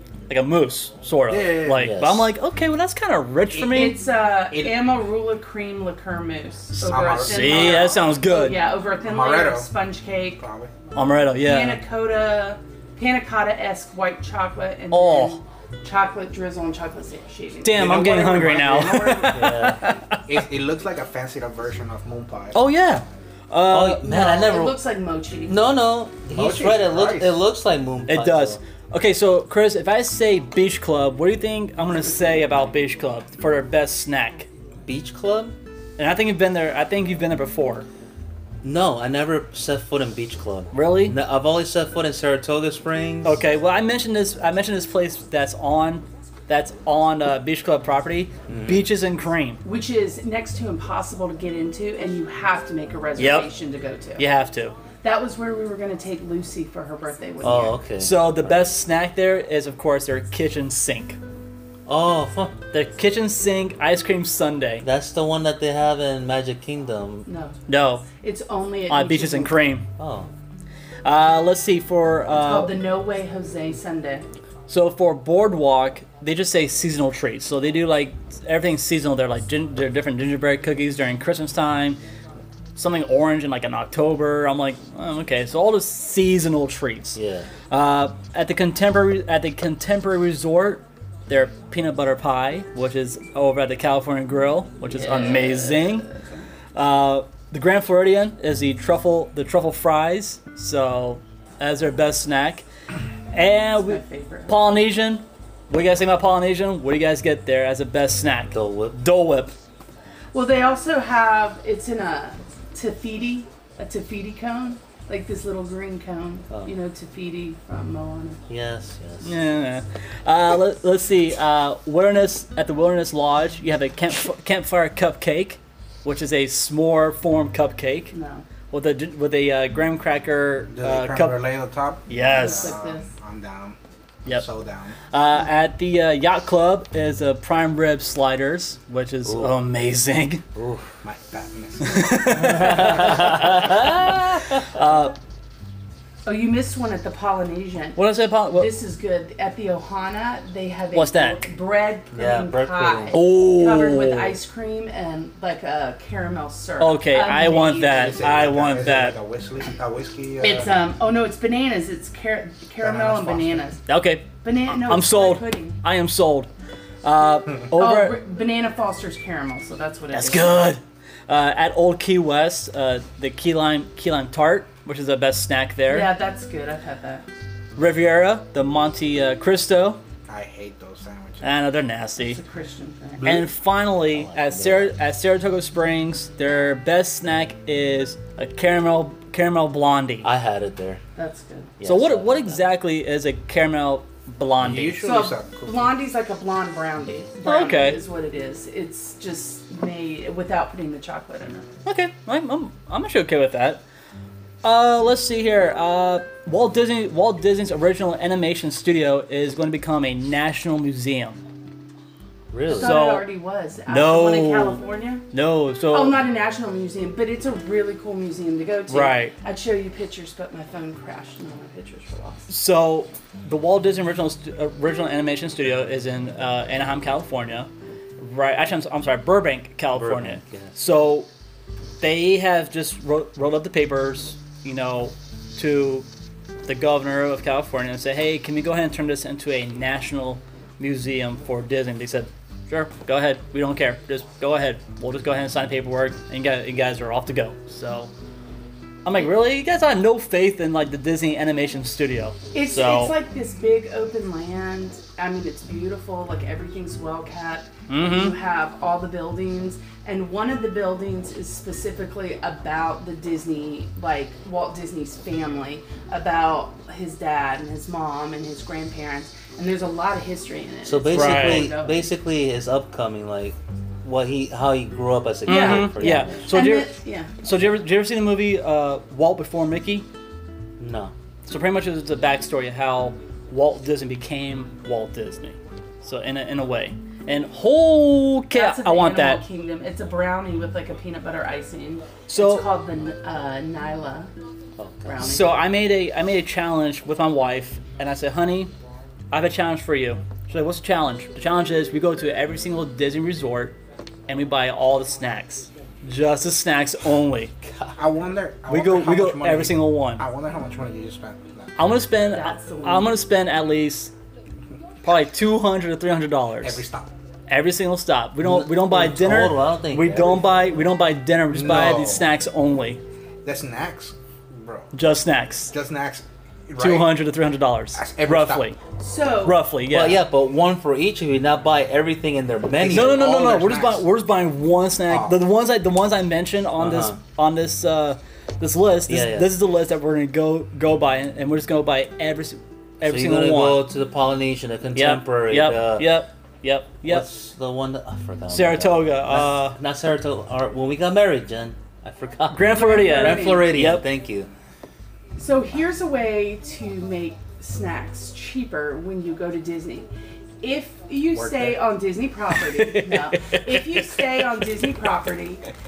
like a mousse sort of Yeah, yeah, yeah. like. Yes. But I'm like okay, well that's kind of rich for me. It's uh, It- amarula cream liqueur mousse over a Amar- thin See, layer. that sounds good. Yeah, over a thin layer Amaretto. of sponge cake, Probably. Amaretto, panna yeah. cotta, panna cotta esque white chocolate, and Oh. then chocolate drizzle and chocolate sa- shavings. Damn, You know I'm getting what it hungry reminds now. me- you know what yeah. It, it- it looks like a fancied up version of moon pie. oh yeah. Uh, oh man, I never. It looks like mochi. no, no. He's Mochi's right. It looks. nice. It looks like moon. It pie, does. though. Okay, so Chris, if I say Beach Club, what do you think I'm gonna say about Beach Club for their best snack? Beach club? And I think you've been there. I think you've been there before. No, I never set foot in beach club. Really? No, I've only set foot in Saratoga Springs. Okay. Well, I mentioned this. I mentioned this place that's on, that's on uh, Beach Club property, Mm-hmm. Beaches and Cream. Which is next to impossible to get into, and you have to make a reservation to go to. You have to. That was where we were going to take Lucy for her birthday one year. Oh, okay. So the best snack there is, of course, their kitchen sink. oh, huh. Their kitchen sink ice cream sundae. that's the one that they have in Magic Kingdom. No, No, it's only at on Beaches and Cream. Oh, Uh, let's see for uh, Called the No Way Jose Sunday. So for Boardwalk, they just say seasonal treats. So they do like everything seasonal. They're like gin- they're different gingerbread cookies during Christmas time, something orange in like in October. I'm like, oh, okay, so all the seasonal treats. yeah. Uh, at the contemporary at the contemporary resort, their peanut butter pie, which is over at the California Grill, which is amazing. Uh, the Grand Floridian is the truffle the truffle fries. So as their best snack, Oh, and My we, favorite. Polynesian. What do you guys think about Polynesian? What do you guys get there as a best snack? Dole Whip. Dole Whip. Well, they also have it's in a tafiti, a tafiti cone, like this little green cone. Oh. You know, tafiti from Moana. Yes, yes. Yeah. Uh, let, let's see. Uh, wilderness at the Wilderness Lodge. You have a camp, campfire cupcake, which is a s'more form cupcake No, with a with a uh, graham cracker Do they uh, creme cup. brulee on top? Yes. Like this. I'm down. Yep. So down. Uh, at the uh, yacht club is a prime rib sliders, which is Ooh. amazing. Ooh. My fatness. oh, you missed one at the Polynesian. What is it? Paul? What? This is good at the Ohana. They have a What's that? bread pudding Yeah, bread pie pudding. covered with Oh. ice cream and like a caramel syrup. Um, Okay, I want that. Is it I like a- want is it that. Like a whiskey. A whiskey uh, It's um oh no, it's bananas. It's car- Bananas caramel and frosting. bananas. Okay, Banana. No, I'm it's bread sold. Pudding. I am sold. Uh, Oh, over. b- banana Foster's caramel, so that's what it That's is. good. Uh, at Old Key West, uh, the key lime key lime tart, which is the best snack there. Yeah, that's good. I've had that. Riviera, the Monte uh, Cristo. I hate those sandwiches. I know they're nasty. It's a Christian thing. And finally, at Sar- at Saratoga Springs, their best snack is a caramel caramel blondie. I had it there. That's good. so Yes, I what what had that. exactly is a caramel blondie? Usually So it's a cookie. blondie's like a blonde brownie. Okay. is what it is. It's just made without putting the chocolate in it. Okay, I'm, I'm, I'm actually okay with that. Uh, let's see here. Uh, Walt Disney Walt Disney's original animation studio is going to become a national museum. Really? So, So- it already was. Out- No. The one in California. No, so Oh, not a national museum, but it's a really cool museum to go to. Right. I'd show you pictures, but my phone crashed and all my pictures were lost. So, the Walt Disney Original stu- uh, Original Animation Studio is in uh, Anaheim, California. Right. Actually, I'm, s- I'm sorry, Burbank, California. Burbank, yeah. So, they have just ro- rolled up the papers, you know, to the governor of California and say, "Hey, can we go ahead and turn this into a national museum for Disney?" They said, "Sure, go ahead. We don't care. Just go ahead. We'll just go ahead and sign the paperwork, and you guys, you guys are off to go." So. I'm like, really? You guys have no faith in like the Disney animation studio. It's, so, it's like this big open land. I mean, it's beautiful. Like everything's well kept. Mm-hmm. You have all the buildings, and one of the buildings is specifically about the Disney, like Walt Disney's family, about his dad and his mom and his grandparents. And there's a lot of history in it. So It's- basically, Right. basically his upcoming, like what he, how he grew up as a kid. Yeah. Mm-hmm. pretty yeah. much. So and do you, the- yeah. so do you ever do you ever see the movie uh, Walt Before Mickey? No. So pretty much it's a backstory of how Walt Disney became Walt Disney. So in a, in a way, and whole cat, That's at I the want Animal that. Kingdom. It's a brownie with like a peanut butter icing. So- it's called the uh, Nyla Oh, God. brownie. So I made a I made a challenge with my wife, and I said, "Honey, I have a challenge for you." She's like, "What's the challenge?" The challenge is we go to every single Disney resort, and we buy all the snacks, just the snacks only. I wonder. I We wonder go how we go much money every you- single one. I wonder how much money you spent. on that. I'm gonna spend. That's the one. I'm gonna spend at least probably two hundred to three hundred dollars Every stop. every single stop. We don't we don't buy In dinner. total, I don't think we don't every- buy we don't buy dinner. We just buy No. the snacks only, The snacks, bro. just snacks. The snacks. Right? Two hundred to three hundred dollars, That's every roughly. So Roughly, yeah. Well, yeah, but one for each of you, not buy everything in their menu. No, no, no, all no, no. their We're just snacks. buying. We're just buying one snack. Oh. The, the ones I the ones I mentioned on this Uh-huh. on this uh, this list. This, Yeah, yeah. this is the list that we're gonna go go by, and and we're just gonna buy every si- So every you're single gonna one. go uh, to the Polynesian, the Yep, contemporary. Yep. the, Yep. Yep. Yep. What's the one that I forgot? Saratoga. Uh, Uh, not Saratoga. Or, when we got married, Jen, I forgot. Grand Floridian. Grand Floridian. Yep. Thank you. So here's a way to make snacks cheaper when you go to Disney. If you Work stay it. on Disney property, no. If you stay on Disney property,